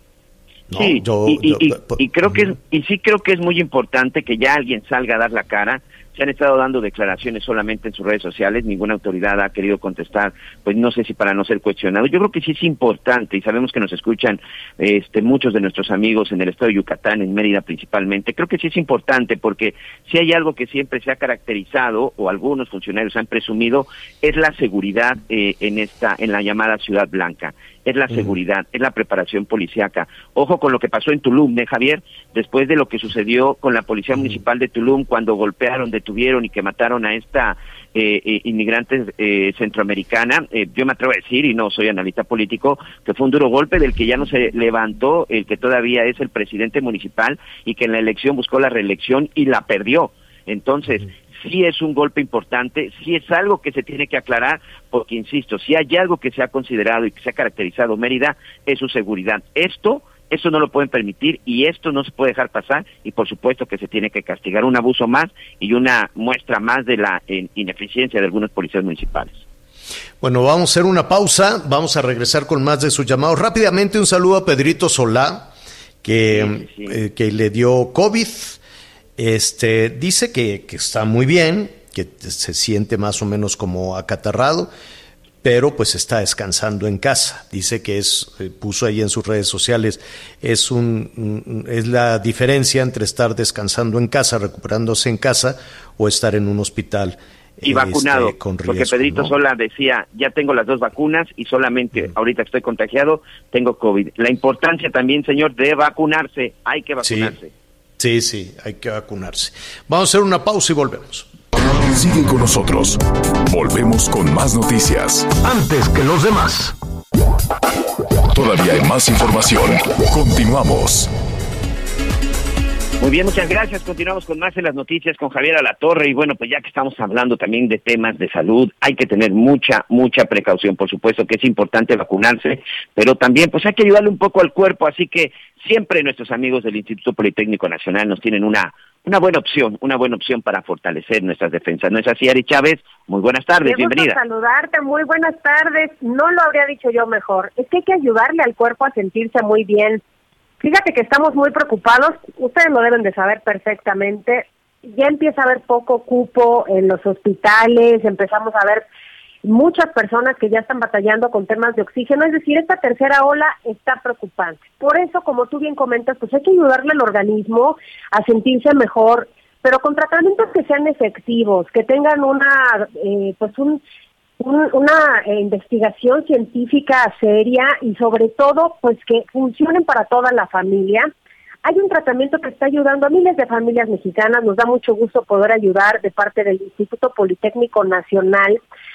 sí, y, creo que y sí creo que es muy importante que ya alguien salga a dar la cara. Se han estado dando declaraciones solamente en sus redes sociales, ninguna autoridad ha querido contestar, pues no sé si para no ser cuestionado. Yo creo que sí es importante y sabemos que nos escuchan este, muchos de nuestros amigos en el estado de Yucatán, en Mérida principalmente. Creo que sí es importante porque si hay algo que siempre se ha caracterizado o algunos funcionarios han presumido es la seguridad eh, en esta en la llamada Ciudad Blanca es la seguridad, es la preparación policíaca. Ojo con lo que pasó en Tulum, ¿eh, Javier? Después de lo que sucedió con la Policía Municipal de Tulum cuando golpearon, detuvieron y que mataron a esta eh, eh inmigrante eh, centroamericana, eh, yo me atrevo a decir, y no soy analista político, que fue un duro golpe del que ya no se levantó el que todavía es el presidente municipal y que en la elección buscó la reelección y la perdió. Entonces, sí es un golpe importante, sí es algo que se tiene que aclarar, porque insisto, si hay algo que se ha considerado y que se ha caracterizado Mérida, es su seguridad. Esto eso no lo pueden permitir y esto no se puede dejar pasar y por supuesto que se tiene que castigar un abuso más y una muestra más de la ineficiencia de algunos policías municipales. Bueno, vamos a hacer una pausa, vamos a regresar con más de sus llamados. Rápidamente un saludo a Pedrito Solá, que, eh, que le dio COVID este, dice que, está muy bien, que se siente más o menos como acatarrado, pero pues está descansando en casa. Dice que es, eh, puso ahí en sus redes sociales, es, un, es la diferencia entre estar descansando en casa, recuperándose en casa, o estar en un hospital. Y vacunado, este, porque Pedrito Sola decía, ya tengo las dos vacunas y solamente ahorita estoy contagiado, tengo COVID. La importancia también, señor, de vacunarse, hay que vacunarse. Sí, sí, hay que vacunarse. Vamos a hacer una pausa y volvemos. Sigue con nosotros. Volvemos con más noticias. Antes que los demás. Todavía hay más información. Continuamos. Muy bien, muchas gracias. Continuamos con más de las noticias con Javier Alatorre. Y bueno, pues ya que estamos hablando también de temas de salud, hay que tener mucha, mucha precaución. Por supuesto que es importante vacunarse, pero también pues hay que ayudarle un poco al cuerpo. Así que siempre nuestros amigos del Instituto Politécnico Nacional nos tienen una, una buena opción, una buena opción para fortalecer nuestras defensas. ¿No es así, Ari Chávez? Muy buenas tardes, bienvenida. saludarte, muy buenas tardes. No lo habría dicho yo mejor. Es que hay que ayudarle al cuerpo a sentirse muy bien Fíjate que estamos muy preocupados, ustedes lo deben de saber perfectamente, ya empieza a haber poco cupo en los hospitales, empezamos a ver muchas personas que ya están batallando con temas de oxígeno, es decir, esta tercera ola está preocupante. Por eso, como tú bien comentas, pues hay que ayudarle al organismo a sentirse mejor, pero con tratamientos que sean efectivos, que tengan una, eh, pues un una eh, investigación científica seria y sobre todo pues que funcionen para toda la familia. Hay un tratamiento que está ayudando a miles de familias mexicanas, nos da mucho gusto poder ayudar de parte del Instituto Politécnico Nacional